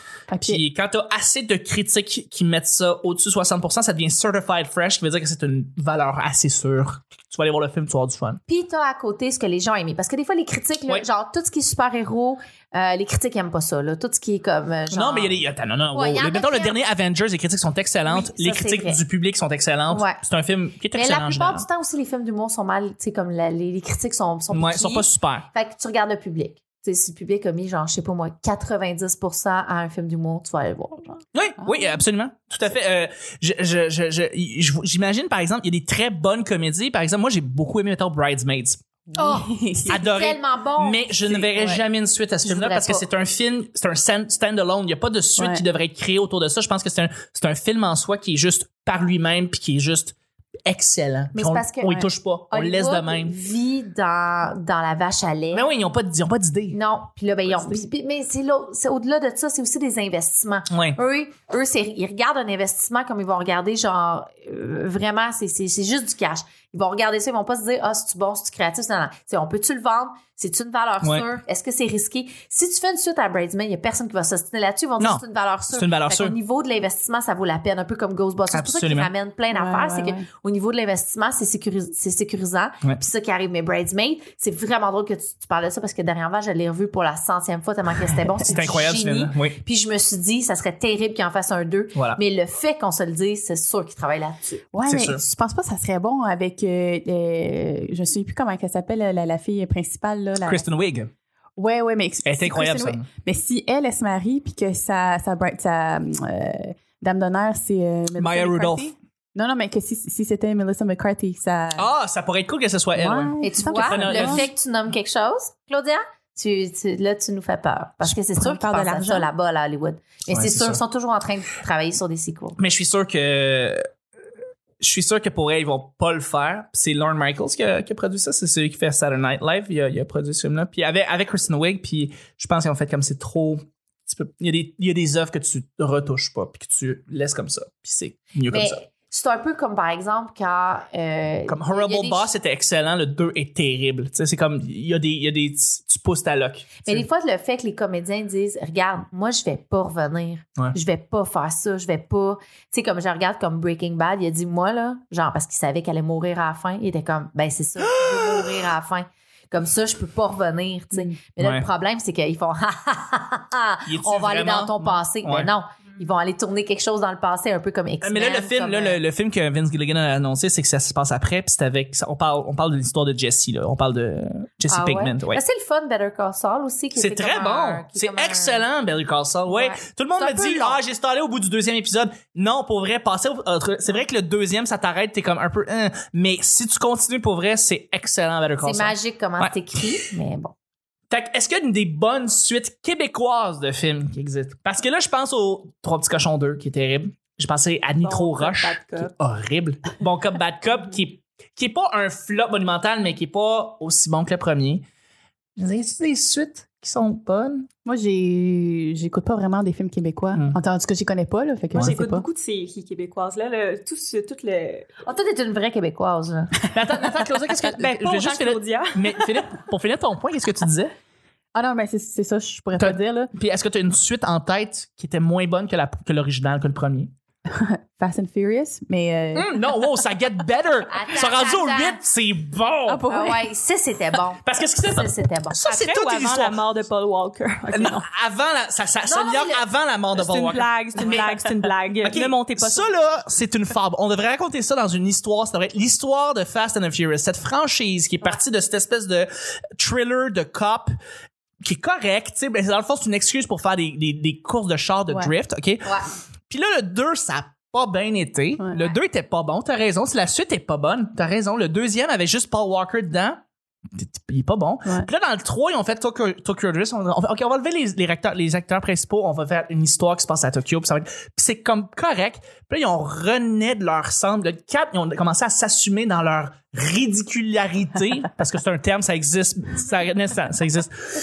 Ok. Puis quand t'as assez de critiques qui mettent ça au-dessus de 60%, ça devient certified fresh, qui veut dire que c'est une valeur assez sûre. Tu vas aller voir le film, tu vas avoir du fun. Puis t'as à côté ce que les gens aiment. Parce que des fois, les critiques, là, Ouais. genre tout ce qui est super-héros, euh, les critiques aiment pas ça. Là. Tout ce qui est comme. euh, genre... Non, mais il y a des. Attends, non, non, Ouais, wow. il y en Le- a Mettons le qui- dernier Avengers, les critiques sont excellentes. les Oui, ça, c'est critiques vrai. du public sont excellentes. Ouais. C'est un film qui est Mais la excellent. en plupart général. du temps aussi, les films d'humour sont mal. Tu sais, comme la- les, les critiques sont. sont Ouais, ils sont piquées. pas super. Fait que tu regardes le public. Tu sais, si le public a mis, genre, je sais pas moi, 90% à un film d'humour, tu vas aller le voir. genre. Oui, oui, absolument. Tout à fait. Euh, je- je- je- je- je- J'imagine, par exemple, il y a des très bonnes comédies. Par exemple, moi, j'ai beaucoup aimé, mettons, Bridesmaids. Oh! Adoré. Tellement bon. Mais je ne C'est- verrai ouais. jamais une suite à ce Je film-là voudrais parce que pas. c'est un film, c'est un stand- stand-alone. Il n'y a pas de suite Ouais. qui devrait être créée autour de ça. Je pense que c'est un, c'est un film en soi qui est juste par lui-même puis qui est juste excellent. Mais Puis c'est on, parce que- on y ouais. touche pas. On le laisse de Hollywood même. vit dans, dans la vache à lait. Mais oui, ils n'ont pas, d- ils ont pas d'idée. Non, puis là, ben, ils ont- puis- puis- mais c'est l'autre- c'est au-delà de ça, c'est aussi des investissements. Ouais. Eux, eux c'est- ils regardent un investissement comme ils vont regarder, genre, euh, vraiment, c'est c'est- c'est juste du cash. Ils vont regarder ça, ils vont pas se dire, ah, c'est-tu bon, c'est-tu créatif, non, non. C'est, on peut-tu le vendre? C'est-tu une valeur Ouais. sûre? Est-ce que c'est risqué? Si tu fais une suite à Bridesmaid, il y a personne qui va s'ostiner là-dessus. Ils vont Non, dire, c'est une valeur sûre. C'est une valeur Fait qu'au sûre. niveau de l'investissement, ça vaut la peine, un peu comme Ghostbusters. C'est pour ça qu'ils Absolument. ramènent plein d'affaires. c'est que au niveau de l'investissement, c'est sécuris- c'est sécurisant. Ouais. Puis ça qui arrive, mais Bridesmaid, c'est vraiment drôle que tu, tu parles de ça parce que dernièrement, je l'ai revu pour la centième fois tellement que c'était bon. C'est du incroyable, ce génie. film-là. Oui. Puis je me suis dit, ça serait terrible qu'il en fasse un deux. Voilà. Mais le fait qu'on se le dise, c'est sûr qu'il travaille là-dessus. Ouais, C'est mais sûr. je pense pas que ça serait bon avec. euh, euh, je sais plus comment elle s'appelle, la, la fille principale. Là, la- Kristen Wiig. Ouais, ouais, mais. Elle est incroyable, ça. Kristen Wiig. Mais si elle, elle se marie, puis que sa, sa, bri- sa, euh, dame d'honneur, c'est. euh, Melissa Maya McCarthy. Rudolph. Non, non, mais que si, si c'était Melissa McCarthy, ça. Ah, ça pourrait être cool que ce soit elle. ouais. Et tu ça me vois, fait- le fait que tu nommes quelque chose, Claudia, tu, tu- là, tu nous fais peur. Parce que c'est sûr prends qu'ils peur de pensent à l'argent. ça là-bas, là, à Hollywood. Mais Ouais, c'est c'est sûr, ça. ils sont toujours en train de travailler sur des sequels. Mais je suis sûr que. Je suis sûr que pour elle, ils vont pas le faire. Puis C'est Lorne Michaels qui a, qui a produit ça. C'est celui qui fait Saturday Night Live. Il a, il a produit ce film-là. Puis avec, avec Kristen Wiig, puis je pense qu'en fait, comme c'est trop. tu peux- il, y a des, il y a des œuvres que tu retouches pas, puis que tu laisses comme ça. Puis c'est mieux Mais comme ça. c'est un peu comme, par exemple, quand... euh, Comme il y a Horrible des- Boss était excellent, le 2 est terrible. Tu sais, c'est comme. Il y a des. il y a des tu, tu pousses ta loc. Mais Tu- des fois, le fait que les comédiens disent Regarde, moi, je vais pas revenir. Ouais. Je vais pas faire ça. Je vais pas. Tu sais, comme je regarde comme Breaking Bad, il a dit Moi, là, genre, parce qu'il savait qu'elle allait mourir à la fin, il était comme Ben, c'est ça, je vais mourir à la fin. Comme ça, je peux pas revenir. tu sais. Mais là, Mm. Ouais. le problème, c'est qu'ils font Ha, ha, ha, ha, Y est-tu On va aller dans vraiment- ton passé. Mais Ouais. non, ils vont aller tourner quelque chose dans le passé, un peu comme Ah, X-Men. Mais là, le film, comme, là, euh, le, le film que Vince Gilligan a annoncé, c'est que ça se passe après, puis c'est avec. ça- On parle, on parle de l'histoire de Jesse, là. On parle de Jesse ah ouais. Pinkman, ouais. Ben, c'est le fun, Better Call Saul aussi. qui C'est était très comme bon. un- qui est c'est comme un- excellent, Better Call Saul. Ouais. Ouais. Tout le monde C'est un me peu dit, long. ah, j'ai stallé au bout du deuxième épisode. Non, pour vrai, passer au- autre- C'est vrai que le deuxième, ça t'arrête, t'es comme un peu, Hein. mais si tu continues pour vrai, c'est excellent, Better Call C'est Saul. magique comment Ouais. c'est écrit, mais bon. Fait que, est-ce qu'il y a une des bonnes suites québécoises de films qui existent? Parce que là, je pense aux Trois petits cochons 2, qui est terrible. Je pensais à Nitro Cop, Rush, Bad Cop. qui est horrible. Bon Cop, Bad Cop, qui est, qui est pas un flop monumental, mais qui est pas aussi bon que le premier. Y a-t-il des suites qui sont bonnes? Moi, j'ai, j'écoute pas vraiment des films québécois. Hmm. En tout cas, j'y connais pas, là. Fait que Moi, je sais j'écoute pas. beaucoup de séries québécoises. Là, le- tout, ce- tout Euh, le. Ah, Oh, toi, t'es une vraie Québécoise, là. Mais attends, attends, Claudia, qu'est-ce que. Ben, je pas vais autant juste que finir- Claudia. Mais Philippe, pour finir ton point, qu'est-ce que tu disais? Ah non, mais c'est, c'est ça, je pourrais T'as- pas dire, là. Puis est-ce que tu as une suite en tête qui était moins bonne que la- que l'original, que, le premier? Fast and Furious, mais. euh, Hum, non, wow, ça get better! Attends, Ça rendu au attends. 8, c'est bon! Ah, pour Ah vrai? ouais, ça, c'était bon. Parce que ce qui s'est Ça, c'était bon. Ça, c'est Après toute ou une avant la histoire. mort de Paul Walker. Ok, Non, non. avant la, ça, ça, ça non, vient mais le- avant la mort de C'est Paul une Walker. blague, c'est une Mais- blague, c'est une blague. Ok, Ne montez pas ça. Ça, là, c'est une fable. On devrait raconter ça dans une histoire. Ça devrait être l'histoire de Fast and the Furious. Cette franchise qui est partie de cette espèce de thriller de cop qui est correct, tu sais, mais dans le fond, c'est une excuse pour faire des, des, des courses de chars de Ouais. drift, OK? Ouais. Puis là, le 2, ça a pas bien été. Ouais. Le 2 était pas bon, t'as raison. Si la suite est pas bonne, t'as raison. Le deuxième avait juste Paul Walker dedans. Il est pas bon. Ouais. Puis là, dans le 3, ils ont fait Tokyo, Tokyo Drift. On, on fait, OK, on va lever les, les, acteurs, les acteurs principaux. On va faire une histoire qui se passe à Tokyo. Puis, ça va être- puis c'est comme correct. Puis là, ils ont renaît de leur semble. Le 4, ils ont commencé à s'assumer dans leur ridicularité. parce que c'est un terme, ça existe. Ça, ça- ça existe.